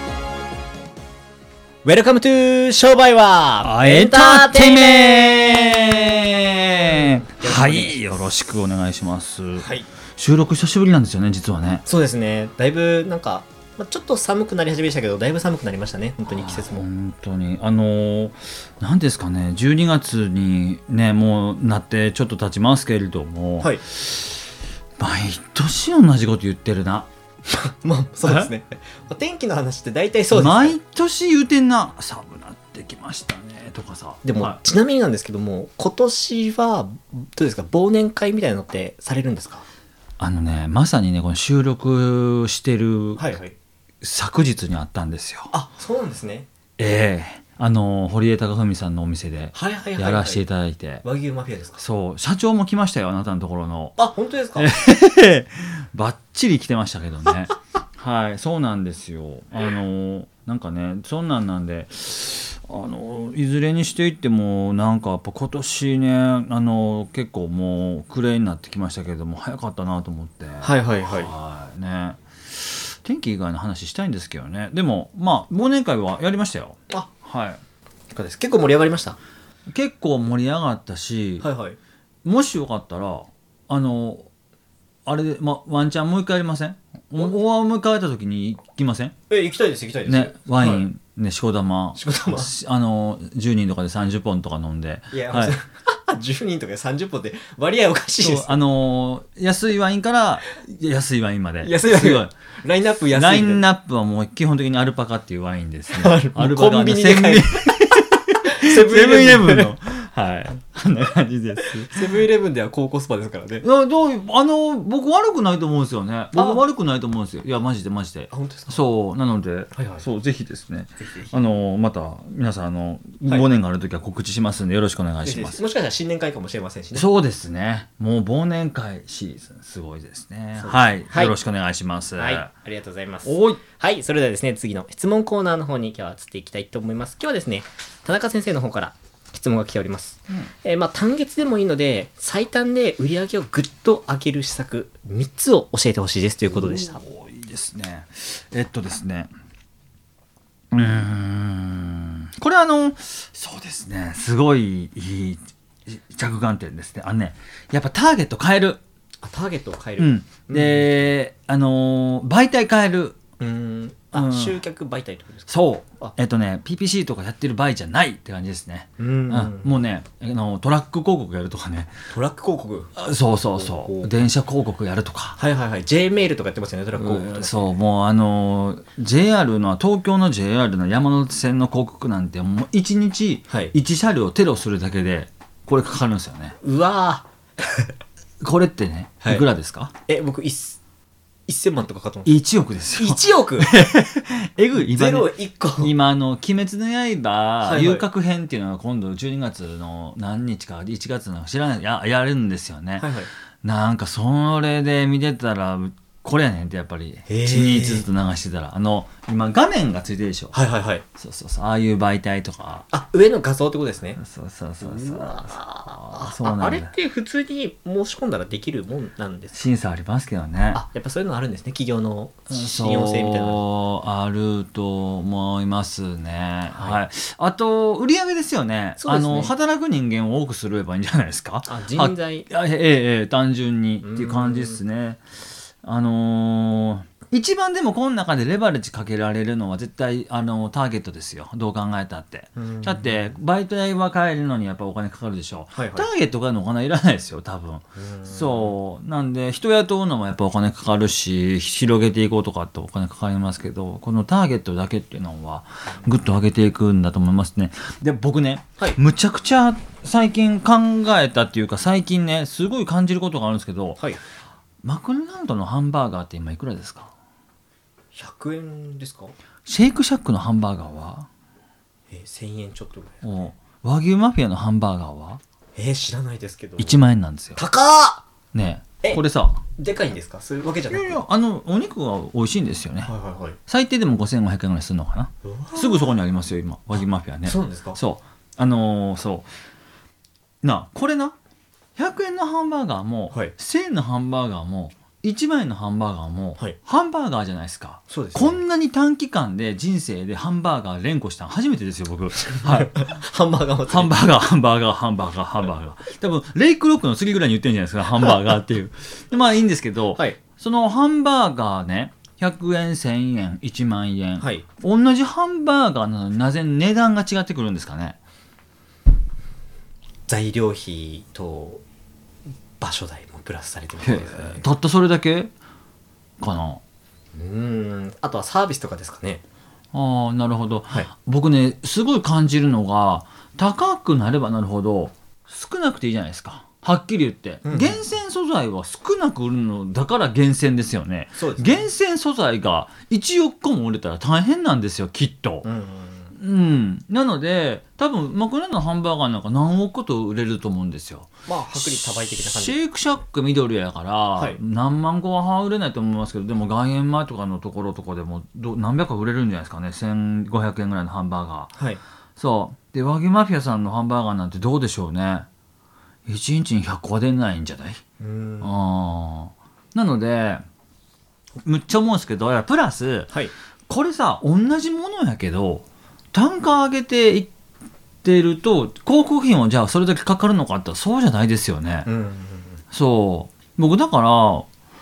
ウェルカムトゥー商売はエンターテイメメンントトはい、よろしくお願いします。はい収録久しぶりなんですよね、実はね。そうですねだいぶなんかまあちょっと寒くなり始めましたけどだいぶ寒くなりましたね本当に季節も本当にあのーなんですかね12月にねもうなってちょっと経ちますけれども、はい 毎年同じこと言ってるなまあそうですねお天気の話って大体そうですね毎年言うてんな寒なってきましたねとかさでも、はちなみになんですけども今年はどうですか忘年会みたいなのってされるんですかいあのねまさにねこの収録してるはいはい昨日にあったんですよ、あそうなんですねええあの堀江貴文さんのお店ではいはいはい、はやい、らせていただいて、和牛マフィアですかそう社長も来ましたよあなたのところ のあ本当ですか バッチリ来てましたけどねはいそうなんですよあのなんかねそんなんなんであのいずれにしていってもなんかやっぱ今年ねあの結構もう暮れになってきましたけれども早かったなと思ってはいはいはいね天気以外の話したいんですけどねでもまあ忘年会はやりましたよあはいいかがです結構盛り上がりました結構盛り上がったし、はいはいもしよかったらあのあれで、ま、ワンチャンもう一回やりませんおおもう一回会った時に行きませんえ行きたいです行きたいですねワイン、はねしこ玉しこ玉 あの10人とかで30本とか飲んでい、いや、はい 10人とか30本って割合おかしいでそうすあのー安いワインから安いワインまで安い安いすごいラインナップ安いラインナナップはもう基本的にアルパカっていうワインですねアルパカの コンビニで買えるセセブンセブブンンイイレレブンブ ンののはいこんな感じですセブンイレブンでは高コスパですからねいやどうあの僕悪くないと思うんですよねあ僕悪くないと思うんですよいやマジでマジであ本当ですかそうなので、はいはいそうぜひですねぜひあのまた皆さんあのはい忘年がある時は告知しますんでよろしくお願いしもます、しかしたら新年会かもしれませんしねそうですねもう忘年会シーズンすごいですねそうですはい、はいよろしくお願いします、はいありがとうございますおいはいそれではですね次の質問コーナーの方に今日は移っていきたいと思います今日はですね田中先生の方から質問が来ております、えーまあ単月でもいいので最短で売り上げをぐっと上げる施策3つを教えてほしいですということでしたおーいいですねえっとですねうーんこれあのそうですねすごいいい着眼点ですねあのねやっぱターゲット変えるあターゲットを変えうるん、で、あのー媒体変えるうーんあ、うん集客媒体ってことですかそうあえっとね PPC とかやってる場合じゃないって感じですね、ううんんもうねあのトラック広告やるとかねトラック広告あそうそほううそほうう電車広告やるとか、はいはいはい J メールとかやってますよねトラック広告うとんかそうもうあのー JR の東京の JR の山手線の広告なんてもう1日はい1車両テロするだけでこれかかるんですよねうわーこれってねはいいくらですか、え僕1000万とかかと思って一1億ですよ1億 えぐ い今ゼねロ1個今あの「鬼滅の刃」はい遊郭編っていうのが今度12月の何日か1月の知らないややるんですよね、はいはいなんかそれで見てたらこれやねんってやっぱりへー1日ずつ流してたらあの今画面がついてるでしょ、はいはいはいそうそうそうああいう媒体とかあ上の画像ってことですねそうそうそうそううわあそうああなんれっだて普通に申し込んだらできるもんなんです審査ありますけどねあやっぱそういうのあるんですね企業の信用性みたいなのそうあると思いますね、ははいいあと売り上げですよねそうあですねの働く人間を多くすればいいんじゃないですかあ人材はあええええ単純にっていう感じですねあのー一番でもこの中でレバレッジかけられるのは絶対、あのターゲットですよどう考えたってうんだって媒体は変えるのにやっぱお金かかるでしょ、はいはいターゲットがのお金いらないですよ多分うんそうなんで人雇うのもやっぱお金かかるし広げていこうとかってお金かかりますけどこのターゲットだけっていうのはぐっと上げていくんだと思いますねで僕ね、はいむちゃくちゃ最近考えたっていうか最近ねすごい感じることがあるんですけどはいマクドナルドのハンバーガーって今いくらですか100円ですかシェイクシャックのハンバーガーはえー1000円ちょっとぐらいお和牛マフィアのハンバーガーはえー知らないですけど1万円なんですよ高っねえこれさでかいんですかそういうわけじゃいなくやていはやあのお肉は美味しいんですよねいはいはい最低でも5500円ぐらいするのかなうわすぐそこにありますよ今和牛マフィアねそうなんですかそうあのーそうなあこれな100円のハンバーガーも、はい1000円のハンバーガーも1万円のハンバーガーも、はいハンバーガーじゃないですかそうですねこんなに短期間で人生でハンバーガー連呼したの初めてですよ僕はいハンバーガーもハンバーガー、ハンバーガー、ハンバーガー、ハンバーガー。多分、レイクロックの次ぐらいに言ってるんじゃないですか、ハンバーガーっていう。でまあいいんですけど、はいそのハンバーガーね、100円、1000円、1万円、はい同じハンバーガーなのになぜ値段が違ってくるんですかね。材料費と場所代もプラスされてますねたったそれだけかな。うーんあとはサービスとかですかねああ、なるほど、はい僕ね、すごい感じるのが、高くなればなるほど、少なくていいじゃないですか。はっきり言って、うんうん厳選素材は少なく売るのだから厳選ですよねそうですね厳選素材が1億個も売れたら大変なんですよきっと、うんうん、なので多分マクドナルドのハンバーガーなんか何億個と売れると思うんですよまあ薄利多売的な感シじェイクシャック緑やから、い何万個は売れないと思いますけどでも外苑前とかのところとかでもど何百個売れるんじゃないですかね1500円ぐらいのハンバーガーはいそうで和牛マフィアさんのハンバーガーなんてどうでしょうね1日に100個は出ないんじゃない、うんあーなのでむっちゃ思うんですけどいやプラスはいこれさ同じものやけど単価上げていってると広告費もじゃあそれだけかかるのかって言ったらそうじゃないですよね、うんそう僕だか